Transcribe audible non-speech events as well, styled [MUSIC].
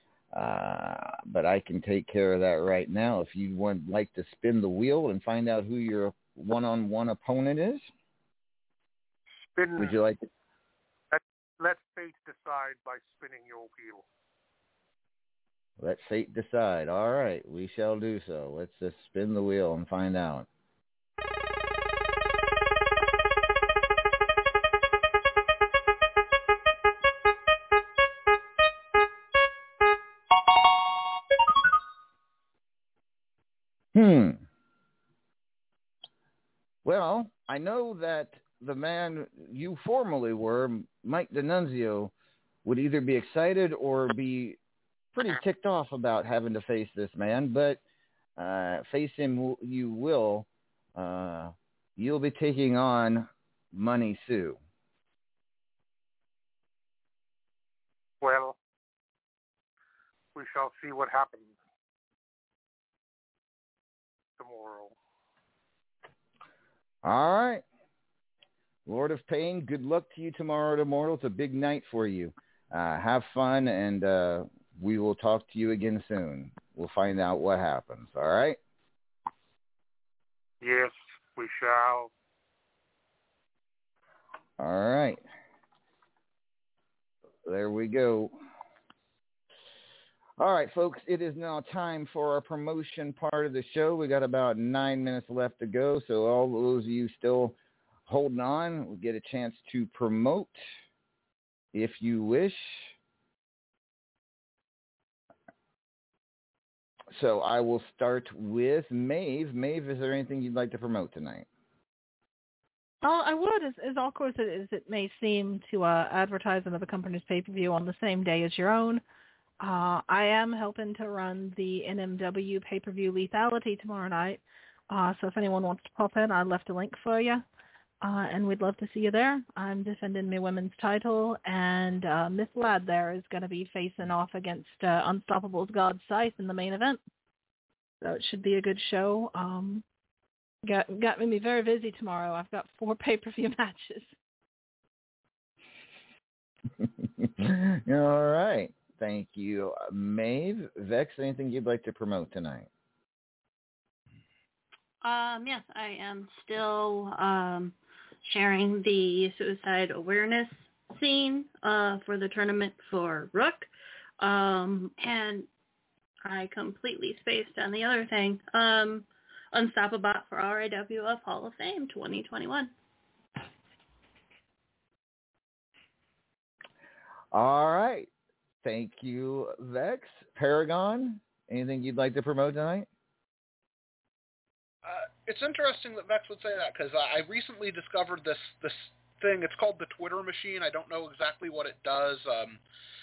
uh, but I can take care of that right now. If you would like to spin the wheel and find out who your one-on-one opponent is, Spin, would you like? To, let, let fate decide by spinning your wheel. let fate decide. All right, we shall do so. Let's just spin the wheel and find out. Well, I know that the man you formerly were, Mike D'Annunzio, would either be excited or be pretty ticked off about having to face this man, but uh, face him you will. Uh, you'll be taking on Money Sue. Well, we shall see what happens tomorrow. All right. Lord of Pain, good luck to you tomorrow, Immortal. It's a big night for you. Uh, have fun, and uh, we will talk to you again soon. We'll find out what happens. All right? Yes, we shall. All right. There we go. All right, folks, it is now time for our promotion part of the show. We got about nine minutes left to go, so all those of you still holding on will get a chance to promote if you wish. so I will start with Maeve. Maeve, is there anything you'd like to promote tonight? Oh, I would, as, as awkward as it, may seem to uh, advertise another company's pay-per-view on the same day as your own. Uh, I am helping to run the NMW pay-per-view lethality tomorrow night. Uh, so if anyone wants to pop in, I left a link for you. Uh, and we'd love to see you there. I'm defending my women's title, and uh, Miss Ladd there is going to be facing off against uh, Unstoppable's God Scythe in the main event. So it should be a good show. Um, got got me very busy tomorrow. I've got four [LAUGHS] pay-per-view matches. [LAUGHS] All right. Thank you. Maeve, Vex, anything you'd like to promote tonight? Um, yes, I am still um, sharing the suicide awareness scene uh, for the tournament for Rook. Um, and I completely spaced on the other thing. Um, Unstoppable for RAWF Hall of Fame 2021. All right. Thank you, Vex. Paragon, anything you'd like to promote tonight? Uh, it's interesting that Vex would say that because I recently discovered this this thing. It's called the Twitter machine. I don't know exactly what it does. Um,